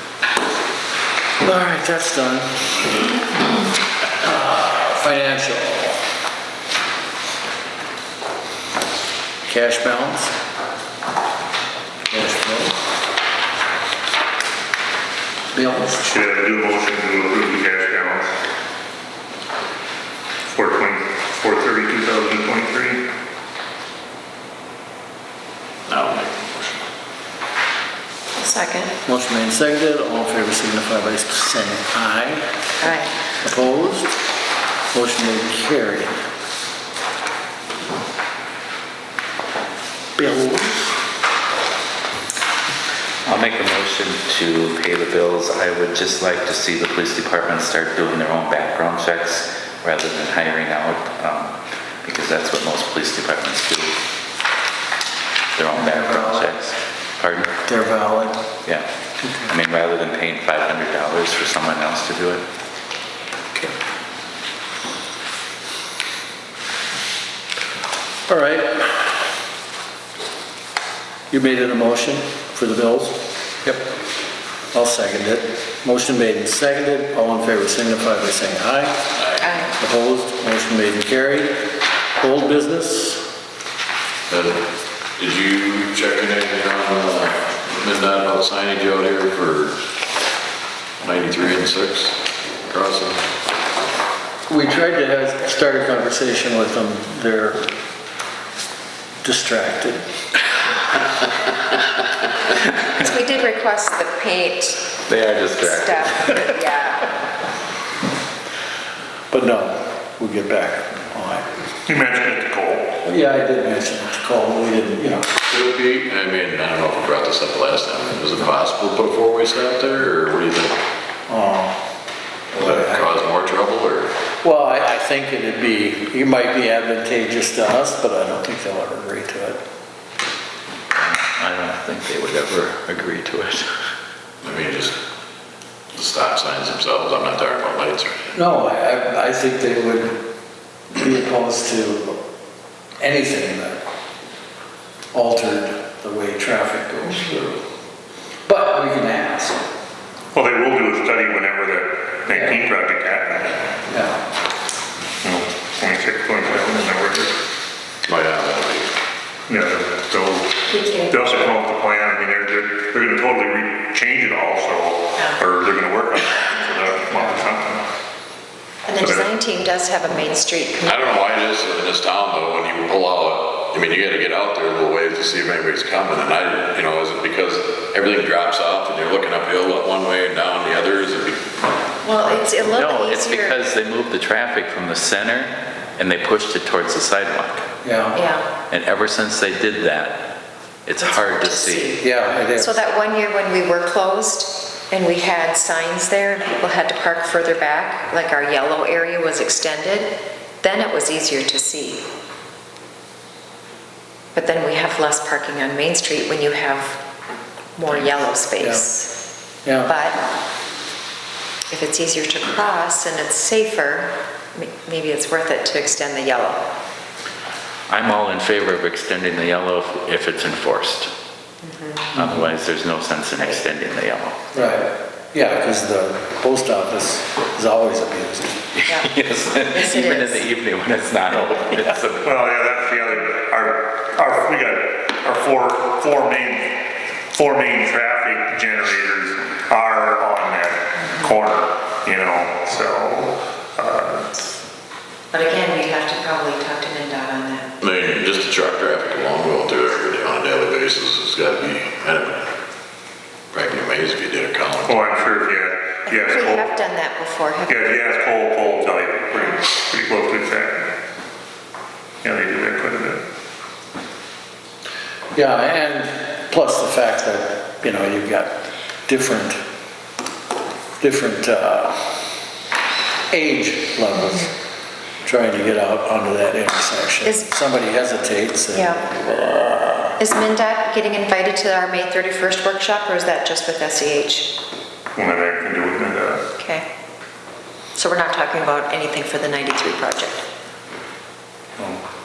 Alright, that's done. Financial. Cash balance. Cash flow. Bills. Should I do a motion to approve the cash balance? For twenty, for thirty, two thousand twenty-three? I'll make the motion. Second. Motion made and seconded, all in favor signify by saying aye. Aye. Opposed? Motion made and carried. Bills. I'll make a motion to pay the bills. I would just like to see the police department start doing their own background checks rather than hiring out, um, because that's what most police departments do. Their own background checks. Pardon? They're valid. Yeah. I mean, rather than paying $500 for someone else to do it. All right. You made it a motion for the bills? Yep. I'll second it. Motion made and seconded, all in favor signify by saying aye. Aye. Opposed? Motion made and carried. Old business? Uh, Did you check anything on uh, midnight about signage out here for 93 and 6 crossing? We tried to have, start a conversation with them, they're distracted. So we did request the paint They are distracted. stuff, but yeah. But no, we'll get back on it. You mentioned it to Cole. Yeah, I did mention it to Cole, we didn't, you know, Could it be, I mean, I don't know if we brought this up last time, is it possible to put a four-way stop there, or what do you think? Will that cause more trouble, or? well, I, I think it'd be, it might be advantageous to us, but I don't think they'll ever agree to it. I don't think they would ever agree to it. I mean, just the stop signs themselves, I'm not talking about lights or anything. No, I, I- I think they would be opposed to anything that altered the way traffic goes through. But we can ask, Well, they will do a study whenever the nineteen project happens. yeah. No, Twenty-six, twenty-seven, whenever. it is. Oh, yeah, that'd be- Yeah, they'll, they'll also come up with a plan, I mean, they're, they're, they're gonna totally re- change it all, so, or they're gonna work on it, so they'll come up with something. And the design team does have a Main Street committee. I don't know why it is in this town though, when you pull out, I mean, you gotta get out there a little ways to see if anybody's coming, and I, you know, is it because everything drops off and you're looking uphill one way and down the other, is it? be- Well, it's a little No, it's easier. because they moved the traffic from the center and they pushed it towards the sidewalk. Yeah, Yeah. And ever since they did that, it's hard to see. yeah, it is. So that one year when we were closed and we had signs there and people had to park further back, like our yellow area was extended, then it was easier to see. But then we have less parking on Main Street when you have more yellow space. Yeah, But if it's easier to cross and it's safer, m- maybe it's worth it to extend the yellow. I'm all in favor of extending the yellow if- if it's enforced. Otherwise, there's no sense in extending the yellow. right, yeah, because the post office is always abused. Yeah. Yes, it even in is. the evening when it's not open, it's a- Well, yeah, that's the other, our, our, we got our four, four main, four main traffic generators are on that corner, you know, so. But again, we'd have to probably talk to MinDOT on that. I mean, just the truck traffic alone going through every day on a daily basis, it's gotta be, I'd probably be amazed if you did a column. Oh, I'm sure if you, you I think we have ask done that before, Cole, haven't yeah, if you ask Cole, Cole will tell you pretty, pretty close to that. Yeah, they do that quite a bit. Yeah, and plus the fact that, you know, you've got different, different uh, age levels trying to get out onto that intersection. Is- Somebody hesitates and. Yeah. Is MinDOT getting invited to our May 31st workshop, or is that just with E SEH? Whenever I can do it, and, uh, Okay. So we're not talking about anything for the 93 project?